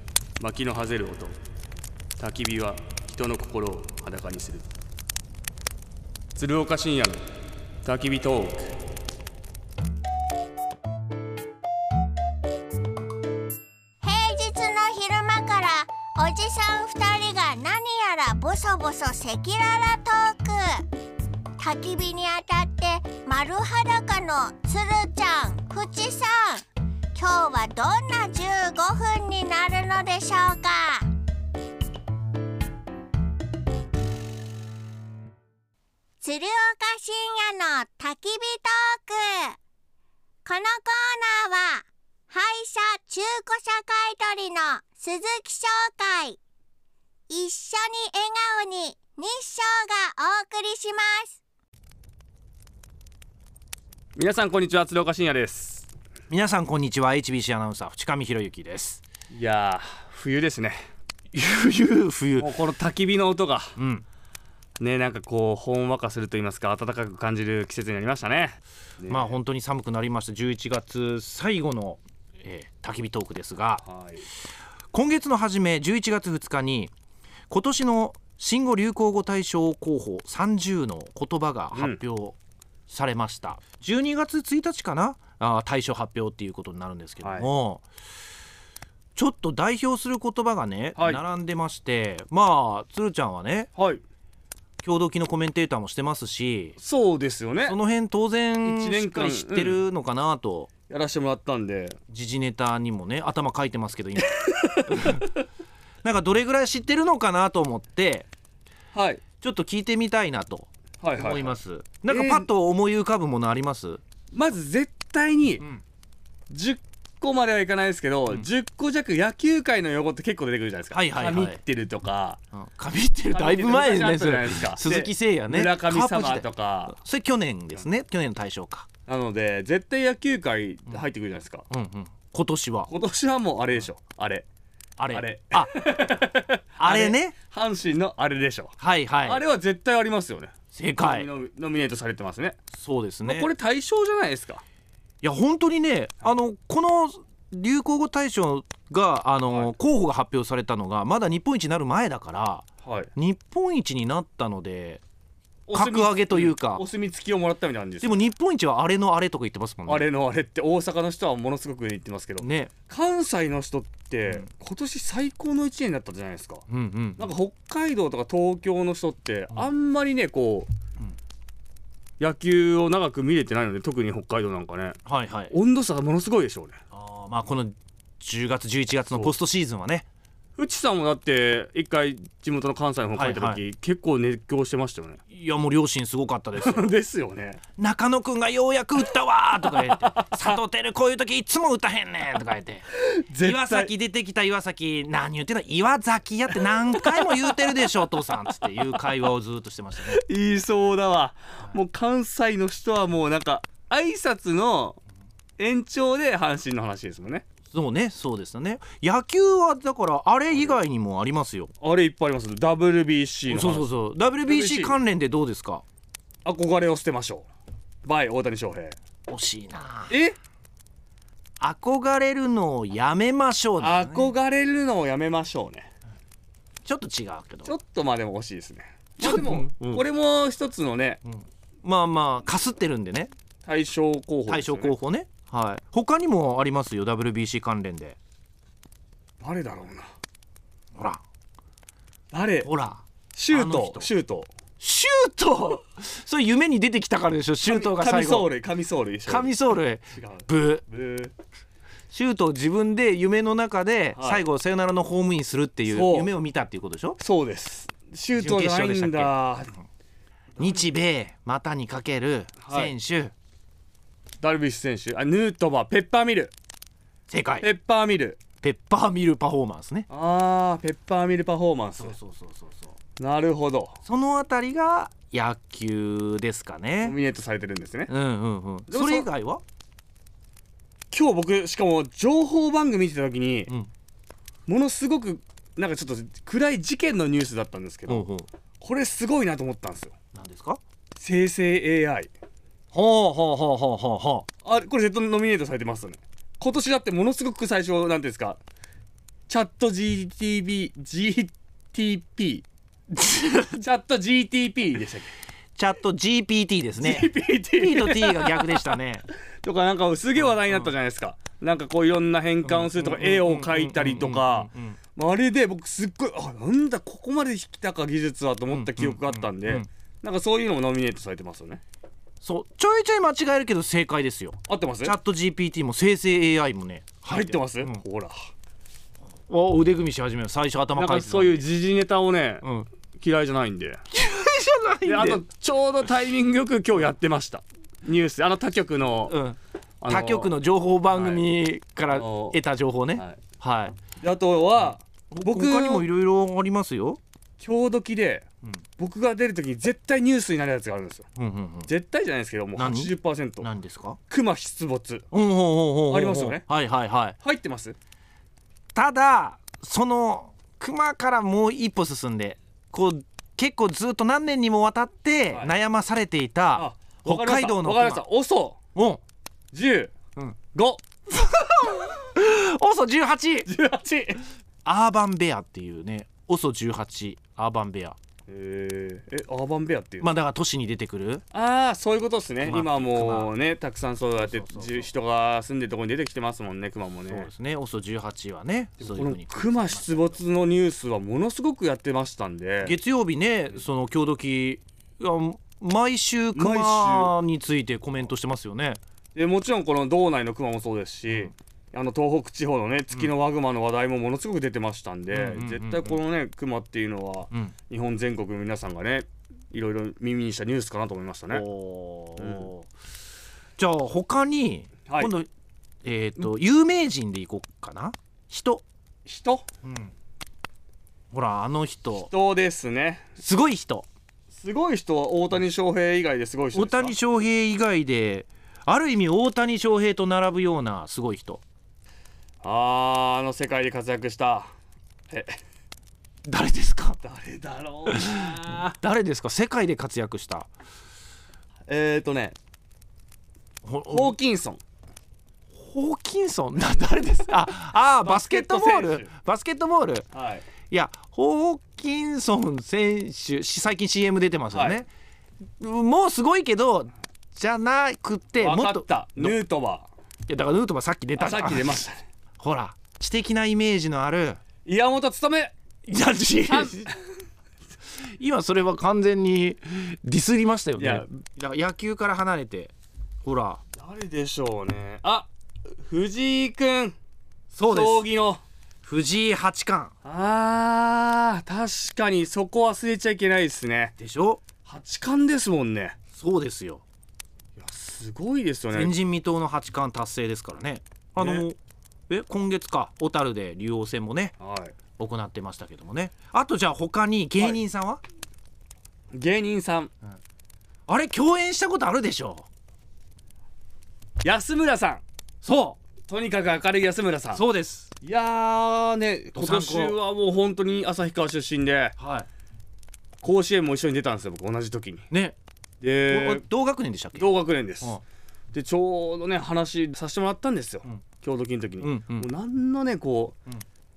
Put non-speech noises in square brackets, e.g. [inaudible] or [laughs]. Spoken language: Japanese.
薪のはぜる音焚き火は人の心を裸にする鶴岡深夜の焚き火トーク平日の昼間からおじさん2人が何やらボソボソ赤裸々トーク焚き火に当たって丸裸のつるちゃんふちさん今日はどんな15分になるのでしょうか鶴岡深夜の焚き火トークこのコーナーは廃車中古車買取の鈴木商会一緒に笑顔に日照がお送りします皆さんこんにちは鶴岡深夜です皆さんこんにちは HBC アナウンサー淵上博之ですいやー冬ですね冬冬もうこの焚き火の音がうんねなんかこうほんわかすると言いますか暖かく感じる季節になりましたね [laughs] まあ本当に寒くなりました11月最後の、えー、焚き火トークですがはい今月の初め11月2日に今年の新語・流行語大賞候補30の言葉が発表されました、12月1日かなあー大賞発表っていうことになるんですけども、ちょっと代表する言葉がね、はい並んでましてまあ鶴ちゃんはねはい共同期のコメンテーターもしてますしそうですよねその辺当然一年間しっかり知ってるのかなと、やらしてもらったんで時事ネタにもね頭書いてますけど今 [laughs] なんかどれぐらい知ってるのかなと思ってはいちょっと聞いてみたいなとはいはい、思いまます、なんかパッと思い浮かぶものあります、ず絶対にん10個まではいかないですけど、10個弱野球界の用語って結構出てくるじゃないですか、はいはいはい神ってるとかうんかびってるだいぶ前ですねそ昔あったれじゃないですか鈴木誠也ねで村上カープ時様代とかそれ去年ですね去年の大賞かなので絶対野球界入ってくるじゃないですか、うんうん今年は今年はもうあれでしょあれあれあれああれね阪神のあれでしょ、はいはいあれは絶対ありますよね正解ノミノミネートされてますねそうですねこれ対象じゃないですかいや本当にねあのこの流行語大賞があの、候補が発表されたのがまだ日本一になる前だからはい日本一になったので格上げというかお墨付きをもらったみたいな感じですでも日本一はあれのあれとか言ってますもんねあれのあれって大阪の人はものすごく言ってますけど、ね関西の人って今年最高の1年だったじゃないですか、うんうんなんか北海道とか東京の人ってあんまりねこう、うん野球を長く見れてないので特に北海道なんかねはいはい温度差がものすごいでしょうねあーまあこの10月11月のポストシーズンはねうちさんもだって一回地元の関西の方帰った時、はいは結構熱狂してましたよねいやもう両親すごかったですよですよね [laughs] 中野くんがようやく打ったわーとか言って [laughs] 「佐藤輝こういう時いつも打たへんねん」とか言って絶岩崎出てきた岩崎何言ってんの岩崎やって何回も言うてるでしょお父さんっつっていう会話をずっとしてましたね言いそうだわもう関西の人はもうなんか挨拶の延長で阪神の話ですもんね [laughs] そうねそうですよね野球はだからあれ以外にもありますよあれいっぱいあります WBC そうの話そうそう WBC 関連でどうですか憧れを捨てましょうバイ大谷翔平惜しいなえ憧れるのをやめましょうだよね、憧れるのをやめましょうねちょっと違うけちょどっとまあでも惜しいですねちまょあっでともうんこれも一つのねまあまあかすってるんでね対象候補ですよね対象候補ねはい他にもありますよ WBC 関連で誰だろうなほら誰ほらシューあのト人シュートシュート [laughs] それ夢に出てきたからでしょシュートが最神走後塁神走塁神走塁違うブブーシュートを自分で夢の中ではい最後さよならのホームインするっていそうう夢を見たっていうことでしょそうですシュートじゃないん準決だ日米股にかけるはい選手、ダルビッシュ選手あヌートバーペッパーミル正ペ解ッパーミルペッパーミルパフォーマンスねあーペッパーミルパフォーマンスそうそうそうそうそうなるほどそのあたりが野球ですかノねミネートされてるんですねうんうんうんでもそそれ以外は今日僕しかも情報番組見てた時にうんものすごくなんかちょっと暗い事件のニュースだったんですけほうどほうこれすごいなと思ったんですよ何ですか生成 AI ほうほうほうほうほうほあこれ絶対ノミネートされてますよねう今年だってものすごく最初なんていうんですかチャット GTP GTP チ [laughs] ャット GTP でしたっチャット GPT ですねけ [laughs] GPT P と T が逆でしたねとかなんかすげえ話題になったじゃないですか、なんかこういろんな変換をするとか、うん絵を描いたりとかうんうんうんうん、まああれで僕すっごいあなんだここまで来たか技術はと思った記憶があったんで、うんうんうんなんかそういうのもノミネートされてますよねそうちょいちょい間違えるけど正解ですよ合ってますチャット GPT も生成 AI もね入ってます、うんほらお腕組みし始める最初な頭んかいかてたそういう時事ネタをね、うん嫌いじゃないんでじでゃなあいんでとちょうどタイミングよく今日やってましたニュースあの他局の,、うんあの他局の情報番組からあの得た情報ねはいはいあとは僕他にもいのろいろありますよ強時で、僕が出る時に絶対ニュースになるやつがあるんですようんうんうん絶対じゃないですけどもう何80%何ですかクマ出没うんほうほうほうほうありますよねはいはいはい入ってますただその熊からもう一歩進んでこう結構ずっと何年にもわたってはい悩まされていたあわ北かりまし海た道のわかりました熊 OSO お1うん5オソ18 18アーバンベアっていうねオソ18アーバンベアえー、えアーバンベアっていう、まあだから都市に出てくるああそういうことですね熊今もうねたくさんそうやってそうそうそうじゅ人が住んでるところに出てきてますもんねクマもそうねですね OSO18 はねそういこうふうのにクマ出没のニュースはものすごくやってましたんで月曜日ねその強時あ毎週熊についてコメントしてますよねでもちろんこの道内のクマもそうですし、あの東北地方のね月のワグマの話題もものすごく出てましたんで、うんうんうんうん絶対このねクマっていうのはうん日本全国皆さんがねいろいろ耳にしたニュースかなと思いましたね。おーうじゃあ他に、はい今度えっ、と有名人でいこうかな人、人ほらあの人人ですねすごい人すごい人は大谷翔平以外ですごい人大ですか谷翔平以外である意味大谷翔平と並ぶようなすごい人あーあの世界で活躍したえ誰ですか誰だろう [laughs] な誰ですか世界で活躍したえっとねホホーキンソンホーキンソンな [laughs] 誰ですかああーバスケットバスボーケットル選バスケットボールはいいやホーキンソン選手し最近 CM 出てますよね、もうすごいけどじゃなくて分もかっっとたヌのいートバやだからヌートバーさっき出ーたあじゃさんっき出ましたね [laughs] ほら知的なイメージのある岩本勤めいや違う [laughs] 今それは完全にディスりましたよねいやだから野球から離れてほら誰でしょうねあ藤井君そうで将す棋の藤井八冠あー確かにそこ忘れちゃいけないですねでしょ八冠ですもんねそうですよいやすごいですよ前ね人未到の八冠達成ですからねあのねえ今月か小樽で竜王戦もねはい行ってましたけどもねあとじゃあ他に芸人さんは、芸人さんあれ共演したことあるでしょ安村さんそとにかく明るい安村さうんそうですいやーねど今さんこ年はもう本当に旭川出身では甲子園も一緒に出たんですよ僕同じ時にいね、でお同学年でしたっけ同学年ですうんでちょうどね話させてもらったんですよん郷土金の時に、うんうんもう何のねこう、うん